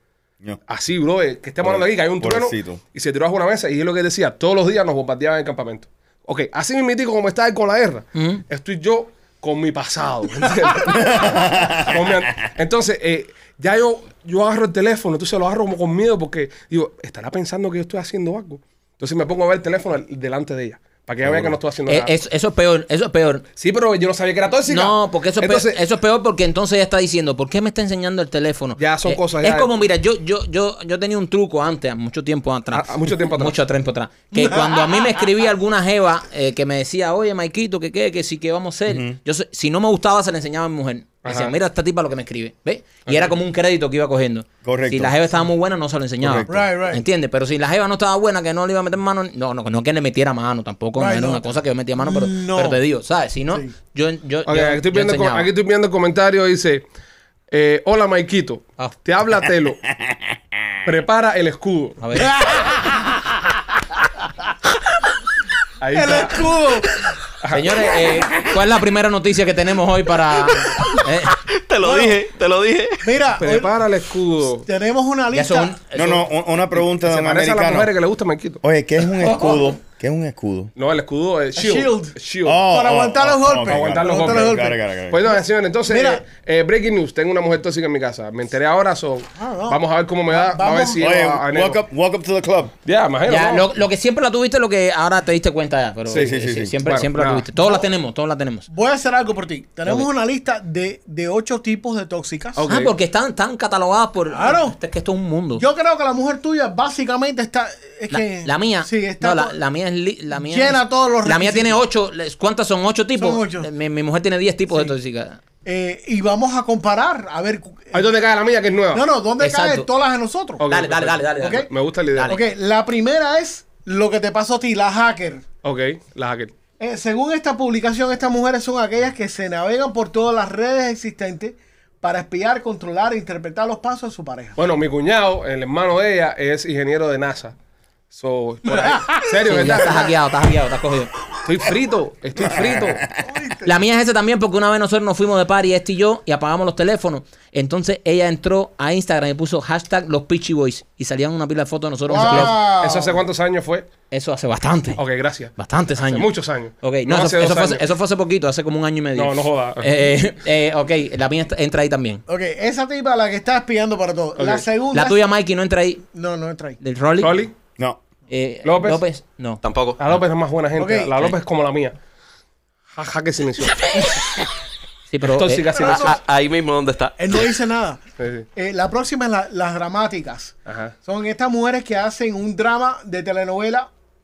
No. Así, bro, eh, que estamos hablando aquí, que hay un trueno Pobrecito. y se tiró bajo una mesa. Y es lo que decía, todos los días nos bombardeaban en el campamento. Ok, así mismitico como está él con la guerra, estoy yo con mi pasado. ¿entiendes? Con mi an- Entonces, eh, ya yo, yo agarro el teléfono, entonces lo agarro como con miedo porque digo, estará pensando que yo estoy haciendo algo. Entonces me pongo a ver el teléfono al- delante de ella, para que ella vea que no estoy haciendo Eh, nada. es- eso es peor, eso es peor. Sí, pero yo no sabía que era tóxica. No, porque eso, es Entonces, peor, eso es peor porque entonces ella está diciendo, ¿por qué me está enseñando el teléfono? Ya son Eh, cosas Es ya- como, mira, yo, yo, yo, yo tenía un truco antes, mucho tiempo atrás. A- a Ah, mucho tiempo atrás. Mucho tiempo atrás. Que cuando a mí me escribía alguna jeva eh, que me decía, oye, Maikito, que qué, que sí, que vamos a hacer. Yo sé- si no me gustaba, se le enseñaba a mi mujer. Decía, Ajá. mira esta tipa lo que me escribe. ¿Ves? Y era como un crédito que iba cogiendo. Correcto. Si la jeva estaba muy buena, no se lo enseñaba. Correcto. Right, right. ¿Entiendes? Pero si la jeva no estaba buena, que no le iba a meter mano, no, no, no que le metiera mano tampoco, Right, no era no. una cosa que yo metía mano, pero, No. pero te digo, ¿sabes? Si no, Sí. yo, yo, Ok, yo- aquí, estoy yo viendo, enseñaba. aquí estoy viendo el comentario, dice, eh, hola Maikito, Ah. te habla Telo, prepara el escudo. A ver. Ahí El está. escudo. Señores, eh, ¿cuál es la primera noticia que tenemos hoy para.? eh, Te lo dije, te lo dije. Mira, hoy Prepara el escudo. tenemos una ya lista. son- No, no, un- una pregunta de Se un parece a la mujer americano. que Oh, le gusta Maikito. Oye, ¿qué es un escudo? ¿Qué es un escudo? Oh, No, el escudo es Shield. shield. Oh. Shield. Para aguantar los golpes. Para aguantar los Aguantar golpes. los golpes. Claro, claro, claro. Pues no, señores, entonces, Mira. eh, eh, breaking news, tengo una mujer tóxica en mi casa. Me enteré ahora, so, Ah, no. vamos a ver cómo me da, vamos a ver Vamos. si Oye, llego a- a enero. walk up, walk up to the club. Ya, imagino. Ya, vamos. lo, lo que siempre la tuviste, lo que ahora te diste cuenta ya. Pero Sí, sí, eh, sí, sí. siempre, Bueno, siempre la nada. tuviste. Todos la tenemos, todos la tenemos. Voy a hacer algo por ti. Tenemos Ok. una lista de, de ocho tipos de tóxicas. Ok. Ah, porque están, están catalogadas por. Este, Claro. Es que esto es un mundo. Yo creo que la mujer tuya básicamente está. Es la, que, la mía. Sí, está. no, la, por- la mía es. li- la mía Llena es- todos los La mía requisitos. tiene ocho. les- ¿Cuántas son? ¿Ocho tipos? ocho. Eh, Mi, mi mujer tiene diez tipos de tóxicas. eh, y vamos a comparar. A ver. cu- Ahí donde cae la mía, que es nueva. No, no, ¿dónde Exacto. caen todas las de nosotros? Ok, Dale, dale, dale, dale, perfecto. dale. Ok, Me gusta la idea. Dale. Ok, la primera es lo que te pasó a ti, la hacker. Ok, la hacker. Eh, según esta publicación, estas mujeres son aquellas que se navegan por todas las redes existentes para espiar, controlar e interpretar los pasos de su pareja. Bueno, mi cuñado, el hermano de ella, es ingeniero de NASA. So, por ahí. Sí, Serio, ya ¿verdad? estás hackeado, estás hackeado, estás cogido. Estoy frito, estoy frito. La mía es esa también porque una vez nosotros nos fuimos de party, este y yo, y apagamos los teléfonos. Entonces ella entró a Instagram y puso hashtag los Peachy Boys y salían una pila de fotos de nosotros. en Wow. ciclo. ¿Eso hace cuántos años fue? Eso hace bastante. Ok, gracias. Bastantes años. muchos años. Ok, No, no, eso, hace dos eso fue, hace- años. eso fue hace poquito, hace como un año y medio. No, no jodas. Eh, eh, ok, la mía está- entra ahí también. Ok, esa tipa la que está espiando para todo. La Ok. segunda. La tuya, Mikey, no entra ahí. No, no entra ahí. Del Rolly. Rolly, No. Eh, López. No. Tampoco. la López es más buena gente. Ok. La López es como la mía. Jaja, que silencio. Sí, pero, Tóxica, eh, sí, pero eso- eso- Ah, ahí mismo donde está. Él no dice nada. Sí, sí. Eh, la próxima es la- las dramáticas. Ajá. Son estas mujeres que hacen un drama de telenovela